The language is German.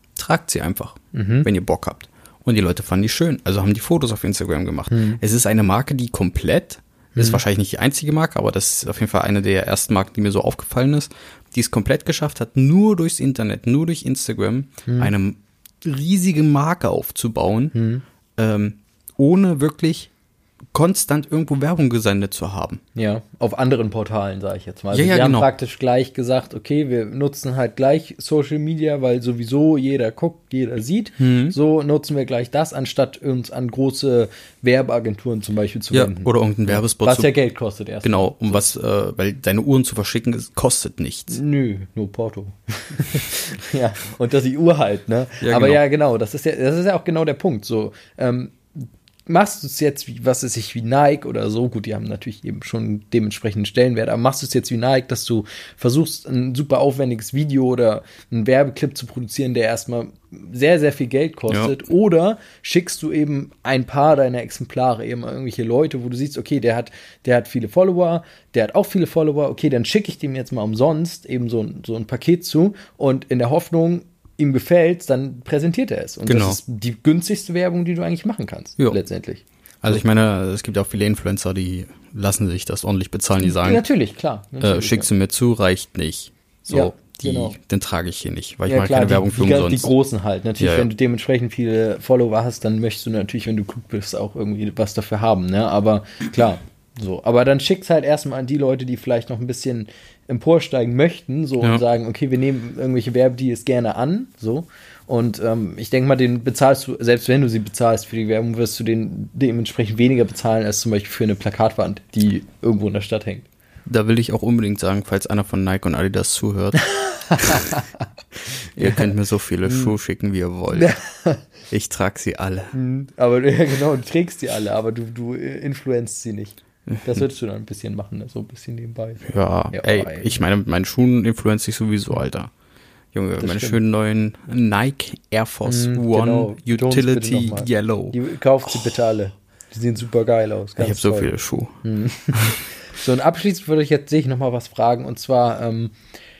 tragt sie einfach, wenn ihr Bock habt. Und die Leute fanden die schön, also haben die Fotos auf Instagram gemacht. Es ist eine Marke, die komplett, ist wahrscheinlich nicht die einzige Marke, aber das ist auf jeden Fall eine der ersten Marken, die mir so aufgefallen ist, die es komplett geschafft hat, nur durchs Internet, nur durch Instagram, eine riesige Marke aufzubauen, ähm, ohne wirklich konstant irgendwo Werbung gesendet zu haben. Ja, auf anderen Portalen, sage ich jetzt mal. Ja, ja, wir genau. haben praktisch gleich gesagt, okay, wir nutzen halt gleich Social Media, weil sowieso jeder guckt, jeder sieht. Mhm. So nutzen wir gleich das, anstatt uns an große Werbeagenturen zum Beispiel zu Ja, wenden. oder irgendein Werbespot. was zu, Mhm. ja Geld kostet erst. genau, um was, äh, weil deine Uhren zu verschicken, es kostet nichts. Nö, nur Porto. ja, und dass die Uhr halt, ne? Ja, Aber genau. ja, genau, das ist ja, das ist ja auch genau der Punkt. So, ähm, machst du es jetzt, wie, was ist ich wie Nike oder so, gut, die haben natürlich eben schon einen dementsprechenden Stellenwert, aber machst du es jetzt wie Nike, dass du versuchst, ein super aufwendiges Video oder einen Werbeclip zu produzieren, der erstmal sehr, sehr viel Geld kostet, oder schickst du eben ein paar deiner Exemplare eben an irgendwelche Leute, wo du siehst, okay, der hat, der hat viele Follower, der hat auch viele Follower, okay, dann schicke ich dem jetzt mal umsonst eben so ein, so ein Paket zu und in der Hoffnung, ihm gefällt, dann präsentiert er es. Und Genau. das ist die günstigste Werbung, die du eigentlich machen kannst, Ja. letztendlich. Also ich meine, es gibt auch viele Influencer, die lassen sich das ordentlich bezahlen, die sagen, natürlich, klar. äh, Natürlich, schick sie mir zu, reicht nicht. So, Ja, die, genau. den trage ich hier nicht, weil ich ja, mache klar, keine die, Werbung für die, ganz- die umsonst. großen halt. Natürlich, Ja, ja. wenn du dementsprechend viele Follower hast, dann möchtest du natürlich, wenn du klug bist, auch irgendwie was dafür haben. Ne? Aber klar, so. Aber dann schick's halt erstmal an die Leute, die vielleicht noch ein bisschen emporsteigen möchten, so Ja. und sagen, okay, wir nehmen irgendwelche Werbedeals gerne an, so. Und ähm, ich denke mal, den bezahlst du, selbst wenn du sie bezahlst für die Werbung, wirst du den dementsprechend weniger bezahlen als zum Beispiel für eine Plakatwand, die irgendwo in der Stadt hängt. Da will ich auch unbedingt sagen, falls einer von Nike und Adidas zuhört, ihr könnt mir so viele Mhm. Schuhe schicken, wie ihr wollt. Ich trage sie alle. Aber ja, genau, du trägst die alle, aber du, du influenzt sie nicht. Das würdest du dann ein bisschen machen, ne? so ein bisschen nebenbei. Ja, Ja, ey, ey. ich meine, mit meinen Schuhen influenze ich sowieso, Alter. Junge, meine stimmt. schönen neuen Nike Air Force Mhm, One genau. Don't bitte Utility nochmal. Yellow. Die kauft sie bitte alle. Die sehen super geil aus. Ich ganz habe so toll. viele Schuhe. So, und abschließend würde ich jetzt dich nochmal was fragen. Und zwar, ähm,